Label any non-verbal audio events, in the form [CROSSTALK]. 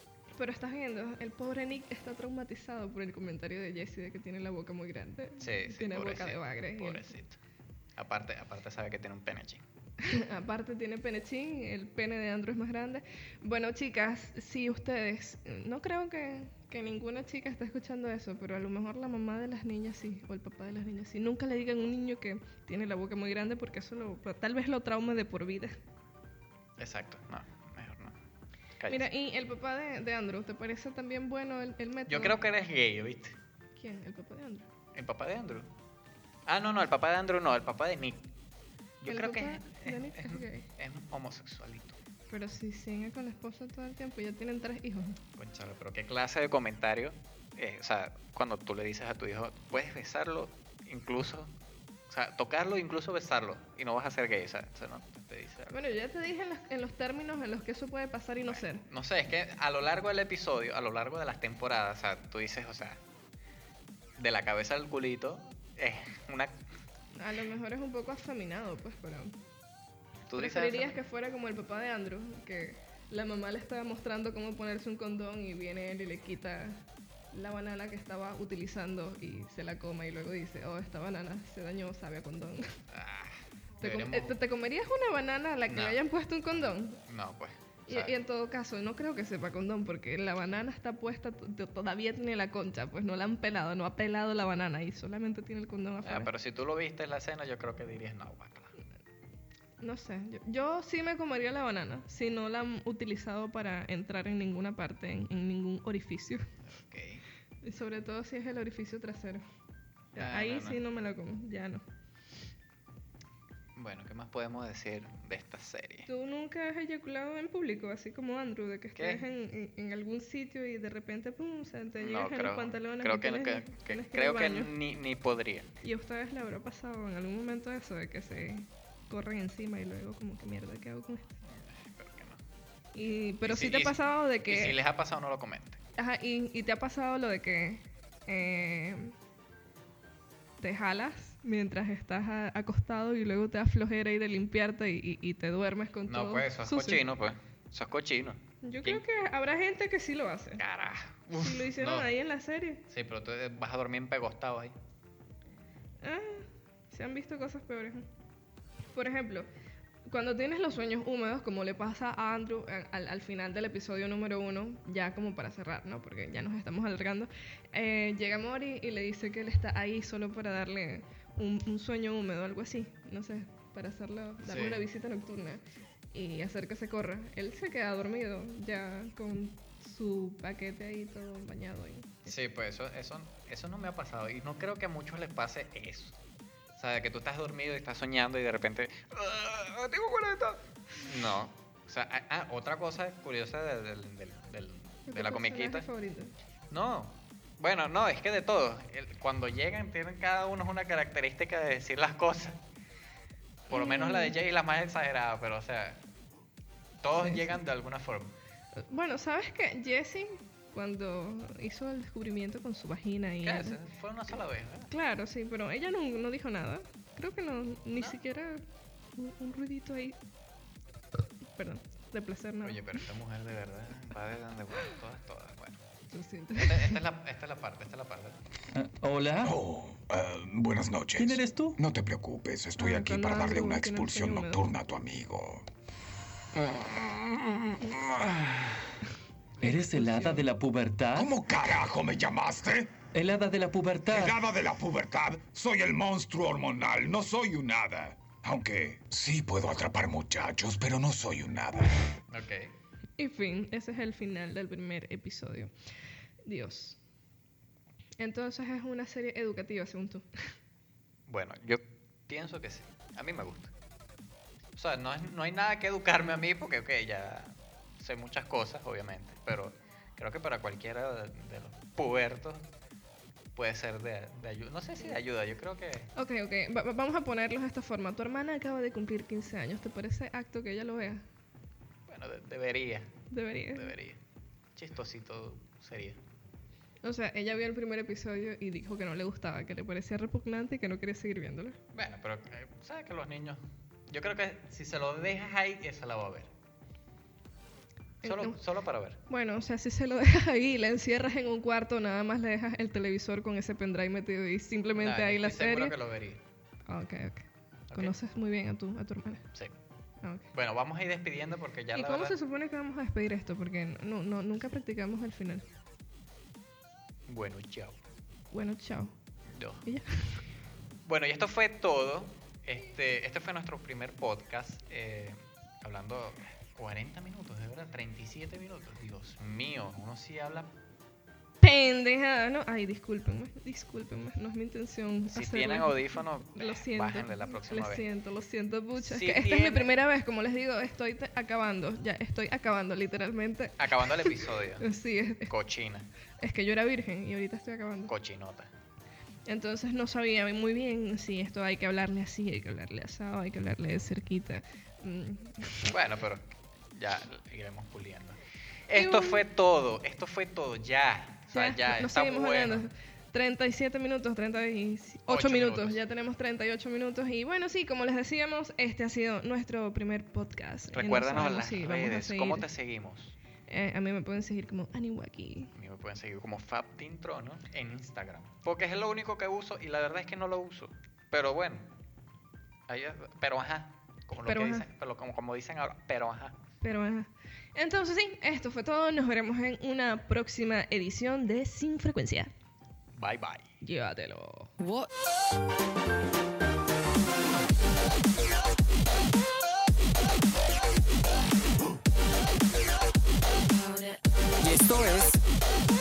Pero estás viendo, el pobre Nick está traumatizado por el comentario de Jesse de que tiene la boca muy grande. Sí, sí, Tiene pobrecito, boca de bagre. y- Pobrecito. Aparte, aparte sabe que tiene un penechín. [LAUGHS] Aparte tiene penechín, el pene de Andrew es más grande. Bueno, chicas, si ustedes, no creo que, que ninguna chica está escuchando eso, pero a lo mejor la mamá de las niñas sí, o el papá de las niñas sí. Nunca le digan a un niño que tiene la boca muy grande porque eso lo- tal vez lo trauma de por vida. Exacto. No, mejor no. Cállate. Mira, y el papá de, de Andrew, ¿te parece también bueno el, el método? Yo creo que eres gay, ¿viste? ¿Quién? ¿El papá de Andrew? El papá de Andrew. Ah, no, no, el papá de Andrew no, el papá de Nick. Yo El creo que papá es, de es- [LAUGHS] Nick es- es gay. es homosexualito. Pero si siguen con la esposa todo el tiempo, ya tienen tres hijos. Conchale, pero qué clase de comentario. eh, o sea, cuando tú le dices a tu hijo, puedes besarlo, incluso. O sea, tocarlo, incluso besarlo. Y no vas a ser gay, o sea, eso no te dice algo. Bueno, yo ya te dije en los, en los términos en los que eso puede pasar y no ser. No sé, es que a lo largo del episodio, a lo largo de las temporadas, o sea, tú dices, o sea, de la cabeza al culito, es una. A lo mejor es un poco afeminado, pues, pero... Tú dices. preferirías que fuera como el papá de Andrew, que la mamá le estaba mostrando cómo ponerse un condón y viene él y le quita la banana que estaba utilizando y se la coma y luego dice, oh, esta banana se dañó, sabe a condón. Ah, ¿Te, com- deberíamos- eh, te- te comerías una banana a la que No. le hayan puesto un condón? No, pues. o Y, sea, y en todo caso, no creo que sepa condón, porque la banana está puesta, t- t- todavía tiene la concha, pues no la han pelado, no ha pelado la banana y solamente tiene el condón ah, afuera. pero si tú lo viste en la escena, yo creo que dirías, no, guácala". No sé, yo, yo sí me comería la banana, si no la han utilizado para entrar en ninguna parte, en, en ningún orificio, [LAUGHS] Ok. y sobre todo si es el orificio trasero. Ah, Ahí no, no. sí no me la como, ya no. Bueno, ¿qué más podemos decir de esta serie? ¿Tú nunca has eyaculado en público, así como Andrew, de que ¿Qué? estés en, en- en algún sitio y de repente, pum, se te llegas No, a los creo, pantalones creo y que, no- tienes- que- que- tienes ir al creo que baño? ni, ni podría. ¿Y a ustedes le habrá pasado en algún momento eso de que se corren encima y luego como que mierda, ¿qué hago con esto? Espero que no. Y, pero Y sí si- te ha y si- pasado de Y que... si les ha pasado, no lo comenten. Ajá, y, y te ha pasado lo de que eh, te jalas mientras estás a- acostado y luego te da flojera ir a limpiarte y, y- y te duermes con No, todo pues eso es sucio. cochino, pues. Eso es cochino. Yo ¿Quién creo que habrá gente que sí lo hace. carajo? Si Uf, lo hicieron no. ahí en la serie. Sí, pero tú eh, vas a dormir empegostado ahí. Ah, se han visto cosas peores. Por ejemplo, cuando tienes los sueños húmedos, como le pasa a Andrew eh, al, al final del episodio número uno, ya como para cerrar, ¿no? Porque ya nos estamos alargando, eh, llega Mori y le dice que él está ahí solo para darle un, un sueño húmedo, algo así, no sé, para hacerlo, darle Sí. una visita nocturna y hacer que se corra. Él se queda dormido ya con su paquete ahí todo bañado. ahí. Sí, pues eso, eso, eso no me ha pasado. Y no creo que a muchos les pase eso. O sea, que tú estás dormido y estás soñando y de repente. "Ah, ¡Tengo 40". No. O sea, ah, ah, otra cosa curiosa del- del- del- del- ¿Qué de la personaje comiquita. favorito? No. Bueno, no, es que de todo. El- Cuando llegan, tienen cada uno una característica de decir las cosas. Por lo menos la Mm. de Jay es la más exagerada, pero o sea, todos llegan de alguna forma. Bueno, ¿sabes qué? Jesse, cuando hizo el descubrimiento con su vagina y... ¿Qué haces? Fue una sola vez, ¿verdad? Claro, sí, pero ella no, no dijo nada. Creo que no, ni ¿No? siquiera un, un ruidito ahí. Perdón, de placer no. Oye, pero esta mujer de verdad va de donde bueno, todas, todas. Bueno, Lo siento. [LAUGHS] esta, esta es la, esta es la parte, esta es la parte. Ah, Hola. Oh, ah, buenas noches. ¿Quién eres tú? No te preocupes, estoy Ah, aquí con para Andrew, darle una que no expulsión tiene húmedo. nocturna a tu amigo. ¿Eres el hada de la pubertad? ¿Cómo carajo me llamaste? El hada de la pubertad. El hada de la pubertad. Soy el monstruo hormonal, no soy un hada. Aunque sí puedo atrapar muchachos, pero no soy un hada. Ok. Y fin, ese es el final del primer episodio. Dios. Entonces es una serie educativa, según tú. [LAUGHS] Bueno, yo pienso que sí. A mí me gusta. O sea, no, es- no hay nada que educarme a mí porque, ok, ya sé muchas cosas, obviamente. Pero creo que para cualquiera de, de los pubertos puede ser de, de ayuda. No sé si de ayuda, yo creo que. Ok, ok, va- va- vamos a ponerlos de esta forma. Tu hermana acaba de cumplir 15 años. ¿Te parece acto que ella lo vea? Bueno, de- debería. Debería. Debería. Chistosito sería. O sea, ella vio el primer episodio y dijo que no le gustaba, que le parecía repugnante y que no quería seguir viéndolo. Bueno, pero eh, sabes que los niños. Yo creo que si se lo dejas ahí, esa la va a ver. Solo, Entonces- solo para ver. Bueno, o sea, si se lo [LAUGHS] dejas ahí y la encierras en un cuarto, nada más le dejas el televisor con ese pendrive metido y simplemente Nah, ahí yo la estoy serie. Seguro que lo vería. Ah, Ok, ok. Ok. Conoces muy bien a tu, a tu hermana. Sí. Ah, ok. Bueno, vamos a ir despidiendo porque ya ¿Y la cómo verdad- se supone que vamos a despedir esto? Porque no, no, nunca practicamos el final. Bueno, chao. Bueno, chao. No. Y ya. Bueno, y esto fue todo. Este, este fue nuestro primer podcast. eh, hablando 40 minutos, de verdad, 37 minutos. Dios mío, uno sí habla. Pendejada, ¿no? Ay, discúlpenme, discúlpenme. No es mi intención. Si hacerlo. tienen audífonos, Lo eh, siento. bájenle la próxima lo vez. siento, lo siento mucho. Si es que esta es tiene- mi primera vez, como les digo, estoy te- acabando, ya estoy acabando, literalmente. Acabando el [LAUGHS] episodio. Sí, es, es- Cochina, es que yo era virgen y ahorita estoy acabando. cochinota. Entonces no sabía muy bien si esto hay que hablarle así, hay que hablarle asado, hay que hablarle de cerquita. Mm, Bueno, pero ya iremos puliendo. Esto fue todo, esto fue todo, ya. O sea, ya, nos está seguimos bueno. hablando. 37 minutos, 38 Ocho minutos. minutos. ya tenemos 38 minutos. Y bueno, sí, como les decíamos, este ha sido nuestro primer podcast. Eh, no Recuérdanos sabemos las si vamos a redes, cómo seguir. te seguimos. Eh, a mí me pueden seguir como Aniwaki. A mí me pueden seguir como FabTintrono en Instagram. Porque es lo único que uso y la verdad es que no lo uso. Pero bueno. ahí es- pero ajá. Como, lo Pero que ajá. Dicen, pero como, como dicen ahora. Pero ajá. Pero ajá. Entonces sí, esto fue todo. Nos veremos en una próxima edición de Sin Frecuencia. Bye bye. Llévatelo. Y esto es